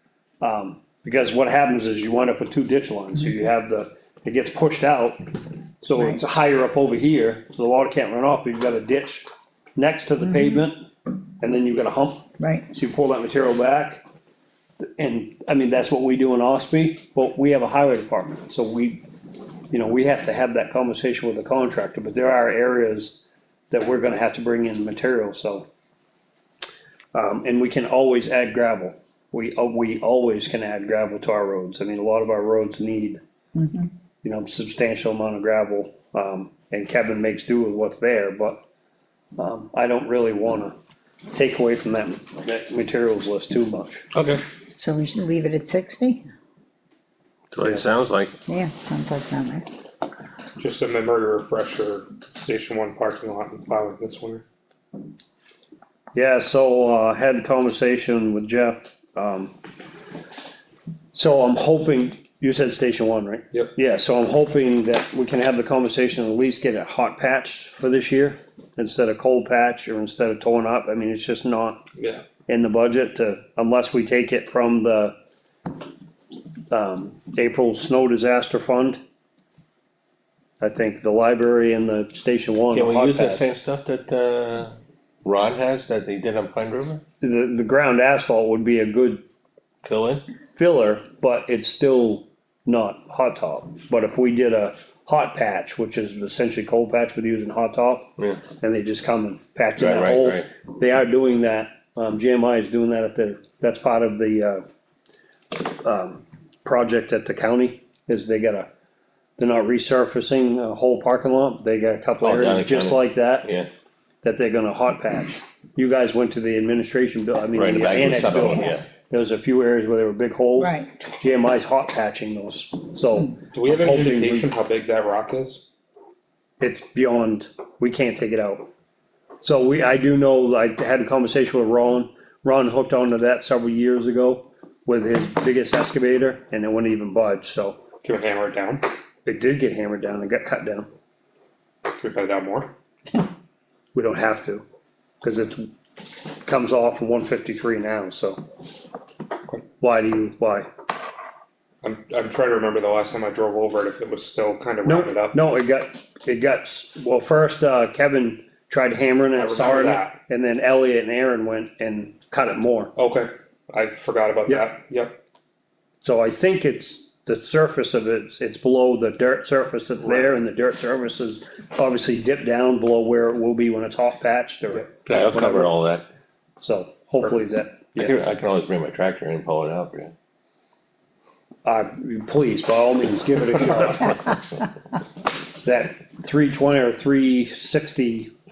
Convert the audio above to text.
Um, because what happens is you wind up with two ditch lines, so you have the, it gets pushed out. So it's higher up over here, so the water can't run off, but you've got a ditch next to the pavement, and then you've got a hump, right, so you pull that material back. And, I mean, that's what we do in Ospey, but we have a highway department, so we, you know, we have to have that conversation with the contractor, but there are areas that we're gonna have to bring in material, so. Um, and we can always add gravel, we, uh, we always can add gravel to our roads, I mean, a lot of our roads need. You know, substantial amount of gravel, um, and Kevin makes do with what's there, but, um, I don't really wanna take away from that, that materials list too much. Okay. so we should leave it at sixty? That's what it sounds like. Yeah, sounds like that, right? Just a memory refresher, Station One parking lot and plowing this winter. Yeah, so, uh, had a conversation with Jeff, um. So I'm hoping, you said station one, right? Yep. Yeah, so I'm hoping that we can have the conversation and at least get it hot patched for this year. Instead of cold patch or instead of torn up, I mean, it's just not Yeah. in the budget to, unless we take it from the. Um, April snow disaster fund. I think the library and the station one. Can we hot use that patch. same stuff that, uh, Ron has that they did on Pine River? The, the ground asphalt would be a good Fill in? filler, but it's still not hot top. But if we did a hot patch, which is essentially cold patch with using hot top, Yeah. and they just come and patch in Right, that right, hole. right. They are doing that, um, GMI is doing that at the, that's part of the, uh, um, project at the county, is they gotta, they're not resurfacing a whole parking lot, they got a couple Oh, down areas the just county. like that, Yeah, that they're gonna hot patch. You guys went to the administration, bill. I mean, right, the the back of the annex southern bill, one, yeah. there was a few areas where there were big holes. Right. GMI's hot patching those, so Do we have I'm any hoping we- indication how big that rock is? it's beyond, we can't take it out. So we, I do know, I had a conversation with Ron, Ron hooked onto that several years ago with his biggest excavator, and it wouldn't even budge, so Can we hammer it down? it did get hammered down, it got cut down. Can we cut it down more? We don't have to, cause it comes off from one fifty-three now, so. Why do you, why? I'm, I'm trying to remember the last time I drove over it, if it was still kind of rounded No, up. no, it got, it got, s- well, first, uh, Kevin tried hammering it, I remember sawing it, that. and then Elliot and Aaron went and cut it more. Okay, I forgot about that, yep, So I think it's, the surface of it, it's below the dirt surface that's there, and the dirt surface is obviously dipped down below where it will be when it's hot patched or, Yeah, I'll cover all that. so hopefully that, I can, I can always bring my tractor in and pull it out, yeah. uh, please, by all means, give it a shot. That three twenty or three sixty